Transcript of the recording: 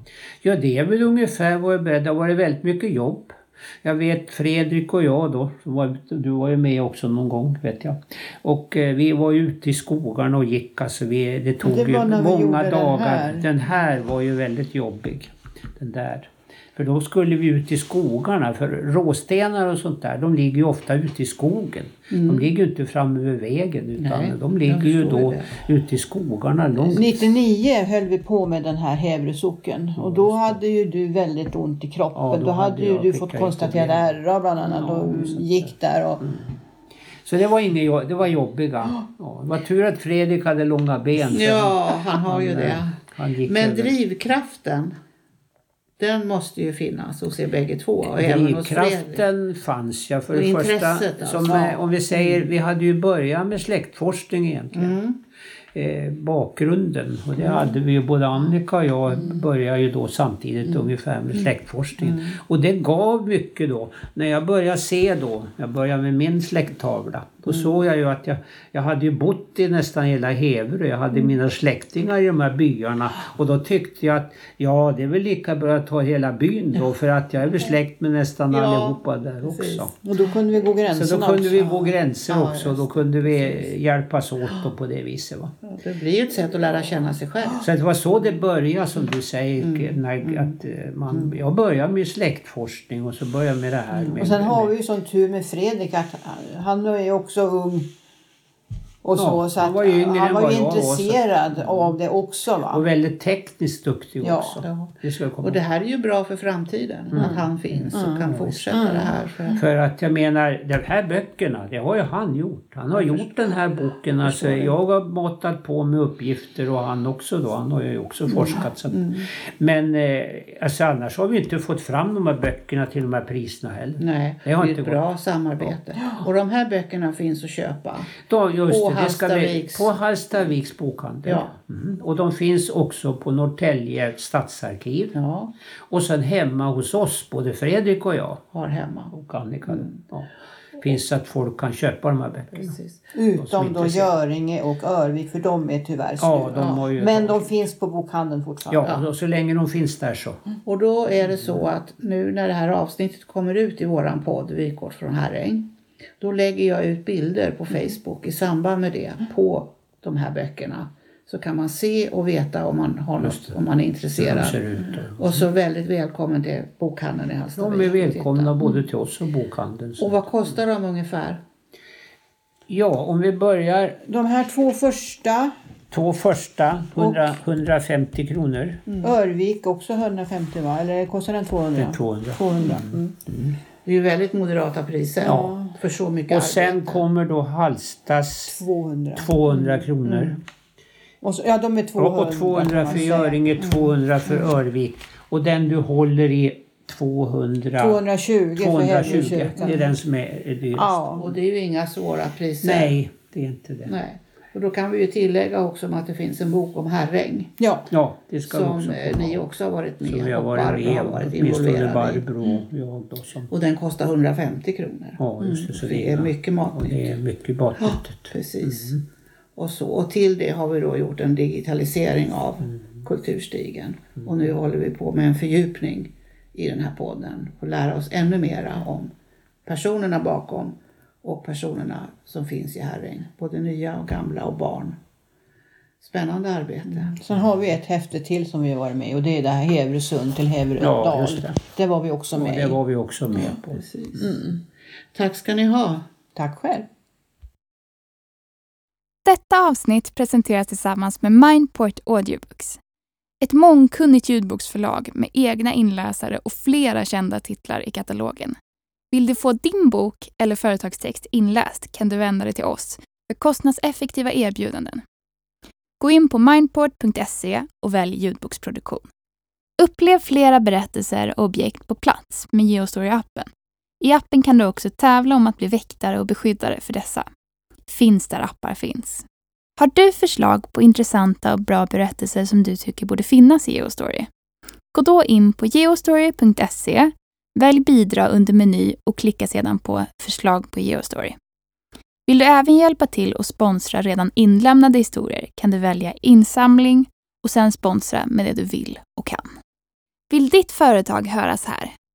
Ja, det är väl ungefär vad jag beredd. Det har varit väldigt mycket jobb. Jag vet Fredrik och jag då, var, du var ju med också någon gång vet jag. Och eh, vi var ute i skogarna och gick alltså. Vi, det tog Det ju många gjorde den dagar. här. Den här var ju väldigt jobbig. Den där. För då skulle vi ut i skogarna. För råstenar och sånt där, de ligger ju ofta ute i skogen. De ligger ju inte framme vid vägen utan Mm. Nej, de ligger ju då det. ute i skogarna långt 99 höll vi på med den här Hävre socken och då hade ju du väldigt ont i kroppen. Ja, då då, hade ju du fått problem. ärrar bland annat och gick där. Och, Så det var jo- det var jobbiga. Ja, det var tur att Fredrik hade långa ben. Ja, han har ju han, det. eh, Han Men över. drivkraften Den måste ju finnas hos er bägge två. Och. Drivkraften fanns ja. För Och det första, som, alltså. eh, om vi säger, vi hade ju börjat med släktforskning egentligen. Mm. Eh, bakgrunden. Och det hade vi ju, både Annika och jag började ju då samtidigt Mm. ungefär med släktforskningen. Och det gav mycket då. När jag började se då, jag började med min släkttavla. Då Mm. såg jag ju att jag, jag hade ju bott i nästan hela Heverö. Jag hade Mm. mina släktingar i de här byarna. Och då tyckte jag att ja, det är väl lika bra att ta hela byn då. För att jag är väl släkt med nästan Ja, allihopa där precis. också. Och då kunde vi gå gränserna Så då kunde vi också. gå gränser Ja, också. Då kunde vi hjälpas åt på det viset. Va? Det blir ju ett sätt att lära känna sig själv. Så det var så det började som du säger. Mm. När, att eh, man, Jag började med släktforskning och så började med det här. Med, Och sen har vi ju sån tur med Fredrik att han är ju också so Och så, Ja, så han att var ju yngre han var var, intresserad av det också. Va? Och väldigt tekniskt duktig Ja. också. Ja. Det ska jag komma Och det här är ju bra för framtiden. Att han finns och kan fortsätta det här. För, För att jag menar, de här böckerna, det har ju han gjort. Han har gjort den här boken. Alltså, jag har matat på med uppgifter och han också då. Han har ju också forskat. Så. Men eh, alltså, annars har vi inte fått fram de här böckerna till de här priserna heller. nej, Det det har är inte ett bra samarbete. Och de här böckerna finns att köpa. Då, just Hallstaviks. på Hallstaviks bokhandel. Ja. Mm. Och de finns också på Norrtälje stadsarkiv. Ja, Och sen hemma hos oss, både Fredrik och jag har hemma. och Annika. Mm. Ja. Finns så att folk kan köpa de här böckerna. Precis. Utom då. Göringe och Örvik för de är tyvärr slut. Ja, Men de finns på bokhandeln fortfarande. Ja, så länge de finns där så. Och då är det så att nu när det här avsnittet kommer ut i våran podd Vykort från Herräng. Då lägger jag ut bilder på Facebook i samband med det på de här böckerna. Så kan man se och veta om man, har något, om man är intresserad. Och så väldigt välkommen till bokhandeln i Hallstavik. de är välkomna både till oss och bokhandeln. Och vad kostar de ungefär? Ja, om vi börjar De här två första, två första, 100, 150 kronor. Örvik också 150 va? Eller kostar den 200? Det är 200. 200. Mm. Det är ju väldigt moderata priser Ja. för så mycket Och sen arbete. kommer då Hallstas 200. 200 kronor. Och så, ja, de är 200. Och 200 kan man för. Göringe, 200 för Örvik. Och den du håller i 200. 220 för 220. Hävdekyrkan. Det är den som är dyrast. Ja. Och det är ju inga svåra priser. Nej, det är inte det. Nej. Och då kan vi ju tillägga också om att det finns en bok om Herräng. ja. Ja, det ska Som också eh, ni också har varit med Som vi har och varit Barbro med har varit involverad i. Barbro och jag då som... Och den kostar 150 kronor. Ja, just det. Så Det är mycket matnyttigt. det är mycket matnyttigt. Precis. Och, så. och till det har vi då gjort en digitalisering av Mm. Kulturstigen. Och nu håller vi på med en fördjupning i den här podden och lära oss ännu mera om personerna bakom och personerna som finns i Herräng. Både nya och gamla och barn. Spännande arbete. Sen har vi ett häfte till som vi har varit med i och det är det här Häveresund till Häverödal. Ja, just det. det var vi också Och med det i. var vi också med på. Precis. Tack ska ni ha. Tack själv. Detta avsnitt presenteras tillsammans med Mindport Audiobooks. Ett mångkunnigt ljudboksförlag med egna inläsare och flera kända titlar i katalogen. Vill du få din bok eller företagstext inläst kan du vända dig till oss för kostnadseffektiva erbjudanden. Gå in på mindport.se och välj ljudboksproduktion. Upplev flera berättelser och objekt på plats med Geostory-appen. I appen kan du också tävla om att bli väktare och beskyddare för dessa. Finns där appar finns. Har du förslag på intressanta och bra berättelser som du tycker borde finnas i Geostory? Gå då in på geostory.se, välj bidra under meny och klicka sedan på förslag på Geostory. Vill du även hjälpa till och sponsra redan inlämnade historier kan du välja insamling och sen sponsra med det du vill och kan. Vill ditt företag höras här?